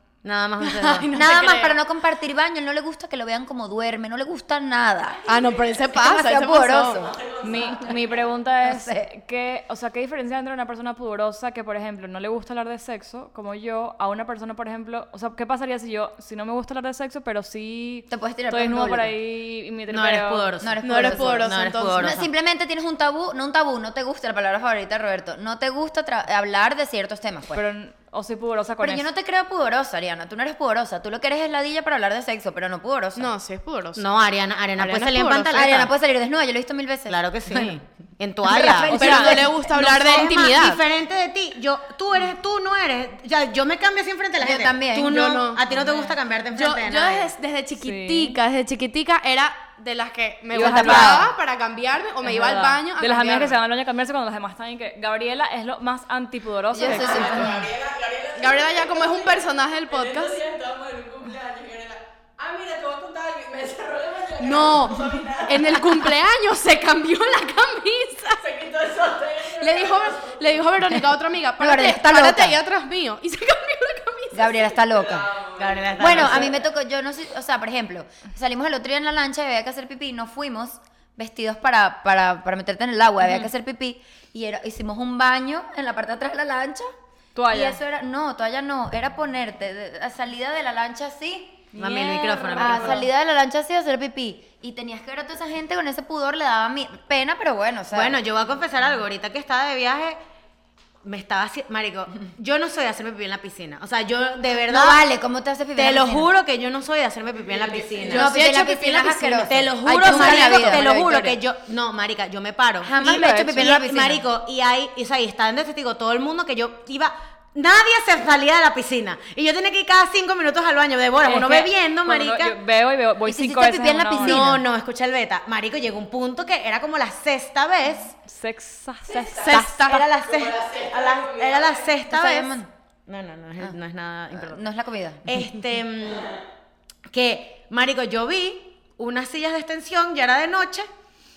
Nada más ustedes dos. Ay, no nada te más creo. para no compartir baño. Él no le gusta que lo vean como duerme, no le gusta nada. Ah, no, pero él se Es pasa, él se demasiado pudoroso. pasó. Mi, mi pregunta No es, sé. que, o sea, ¿qué diferencia hay entre una persona pudorosa que, por ejemplo, no le gusta hablar de sexo, como yo, a una persona, por ejemplo, o sea, ¿qué pasaría si yo, si no me gusta hablar de sexo, pero sí Te puedes tirar estoy por un desnudo por doble? ahí y me No eres tripeo? pudoroso. No eres No eres pudoroso. pudoroso, No eres entonces. No, pudoroso. simplemente tienes un tabú, no un tabú, no te gusta la palabra favorita, Roberto. No te gusta tra- hablar de ciertos temas, pues. Pero, Pero, o soy pudorosa con yo eso. no te creo pudorosa, Ariana. Tú no eres pudorosa. Tú lo que eres es ladilla para hablar de sexo, pero no pudorosa. No, sí es pudoroso. No, Ariana, Ariana, Ariana puede es salir en pudorosa. pantalón. Ariana puede salir desnuda, yo lo he visto mil veces. Claro que sí. En toalla. Rafael, O pero sea, no le gusta hablar de somos más intimidad. diferente de ti. Yo, tú eres, tú no eres. Ya, yo me cambio así enfrente de la Yo gente. también, Tú yo no, no. A ti no te gusta cambiarte Yo, enfrente de yo nadie. desde, desde chiquitica, desde chiquitica era de las que me Ibas volteaba tapada. para cambiarme o me Es iba al verdad. baño. A De las amigas que cambiarme. se van al baño a cambiarse cuando las demás están en que... Gabriela es lo más antipudoroso Yo que soy existe. súper- Gabriela ya como es un personaje del podcast. estábamos en un cumpleaños y era ah, mira, te voy a contar algo", y me cerró la mañana. No, en el cumpleaños se cambió la camisa. Se quitó el sostén. Le dijo, le dijo Verónica a otra amiga, párate, Gabriela está párate loca. ahí atrás mío. Y se cambió la camisa. Gabriela está loca. Gabriela está Bueno, loca. a mí me tocó, yo no sé, o sea, por ejemplo, salimos el otro día en la lancha y había que hacer pipí, nos fuimos vestidos para, para, para meterte en el agua, había que hacer pipí y era- hicimos un baño en la parte de atrás de la lancha. Toalla. Y eso era, no, toalla no, era ponerte de- a salida de la lancha así. Mami, el micrófono, el A micrófono. salida de la lancha así a hacer pipí. Y tenías que ver a toda esa gente con ese pudor, le daba mi- pena, pero bueno, o sea. Bueno, yo voy a confesar algo. Ahorita que estaba de viaje, me estaba haciendo, marico, yo no soy de hacerme pipí en la piscina. O sea, yo de verdad. No vale, ¿cómo te haces pipí? en Te la lo piscina? juro que yo no soy de hacerme pipí en la piscina. Yo No, sí pipí he en la hecho pipí en piscina la es piscina. asqueroso. Te lo Ay, juro, tú nunca en la marico, vida, te lo María juro Victoria. que yo, no, marica, yo me paro. Jamás Y- me he hecho y- pipí en la piscina. Marico, y ahí, y ahí están de testigo todo el mundo que yo iba, nadie se salía de la piscina. Y yo tenía que ir cada cinco minutos al baño, de bolas, Es uno que bebiendo, cuando uno- marica. yo veo y veo, voy ¿Y te cinco hiciste veces pipí en la una hora. piscina? No, no, escucha el beta. Marico, llegó un punto que era como la sexta vez. Sexta, sexta. Sexta. Era la Como la sexta. sexta a la- de comida. era la ¿Tú sexta sabes, vez. man? No, no, no, es, Ah. no es nada importante. No es la comida. Este, mm, que, marico, yo vi unas sillas de extensión, ya era de noche,